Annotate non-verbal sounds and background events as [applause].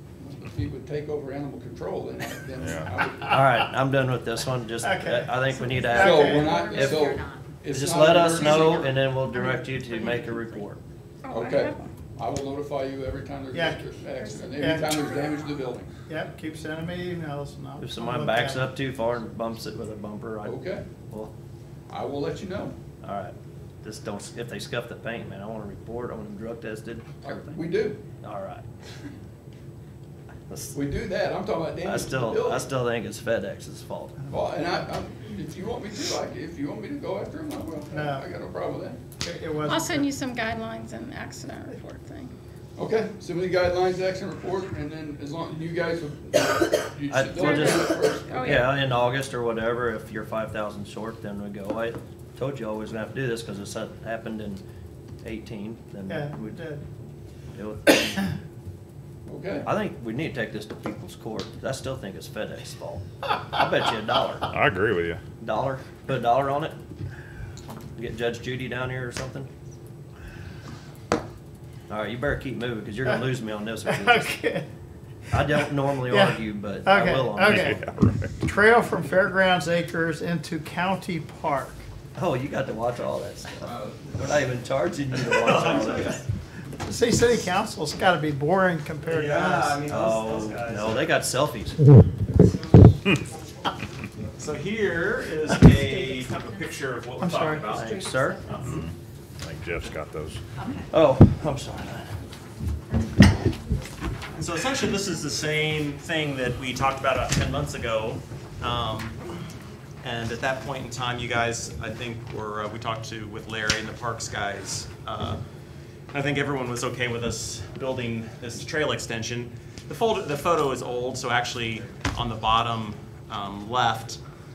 If he would take over animal control, then, then I Yeah. would. [laughs] All right, I'm done with this one. Just, Okay. I think we need to So have, Okay. we're not, If- so. it's just not let an us emergency. know and then we'll direct you to make a report. Oh, I Okay, have one. I will notify you every time there's Yeah. an accident, Yeah. every time there's damage to the building, Yep, keep sending me emails and I'll. If I'll somebody look backs at it. up too far and bumps it with a bumper, I, okay? well, I will let you know. all right. Just don't, if they scuff the paint, man, I want a report, I want them drug tested, We everything. do, All [laughs] right. Let's- we do that, I'm talking about I damage to the still, I building. still think it's FedEx's fault. Well, and I, I'm, if you want me to, I, if you want me to go after him, I will, No. I got no problem with that. It- It wasn't. I'll send you some guidelines and accident report thing. Okay, so the guidelines, action report, and then as long, you guys will. you I- should- we'll just- first. Oh, yeah. Yeah, in August or whatever, if you're five thousand short, then we go, I told you I was gonna have to do this, cause it's had- happened in eighteen, Yeah, then we we [laughs] did. do it. Okay, I think we need to take this to people's court, 'cause I still think it's FedEx's fault. I bet you a dollar. I agree with you. Dollar, put a dollar on it. Get Judge Judy down here or something. All right, you better keep moving because you're gonna lose me on this. one. [laughs] Okay. I don't normally Yeah. argue, but I Okay, will on this. okay. one. [laughs] Yeah, right. Trail from Fairgrounds Acres into County Park. Oh, you got to watch all that stuff. We're not even charging you to watch all that. See, city council's gotta be boring compared to Yeah, I us. mean, those, Oh, those guys. no, they got selfies. So here [laughs] is a kind of a picture of what we're I'm talking sorry. about. Thanks, sir. I think Jeff's got those. Oh, I'm sorry. And so essentially, this is the same thing that we talked about about 10 months ago. Um, and at that point in time, you guys, I think, were, uh, we talked to with Larry and the Parks guys. Uh, I think everyone was okay with us building this trail extension. The, folder, the photo is old, so actually on the bottom um, left,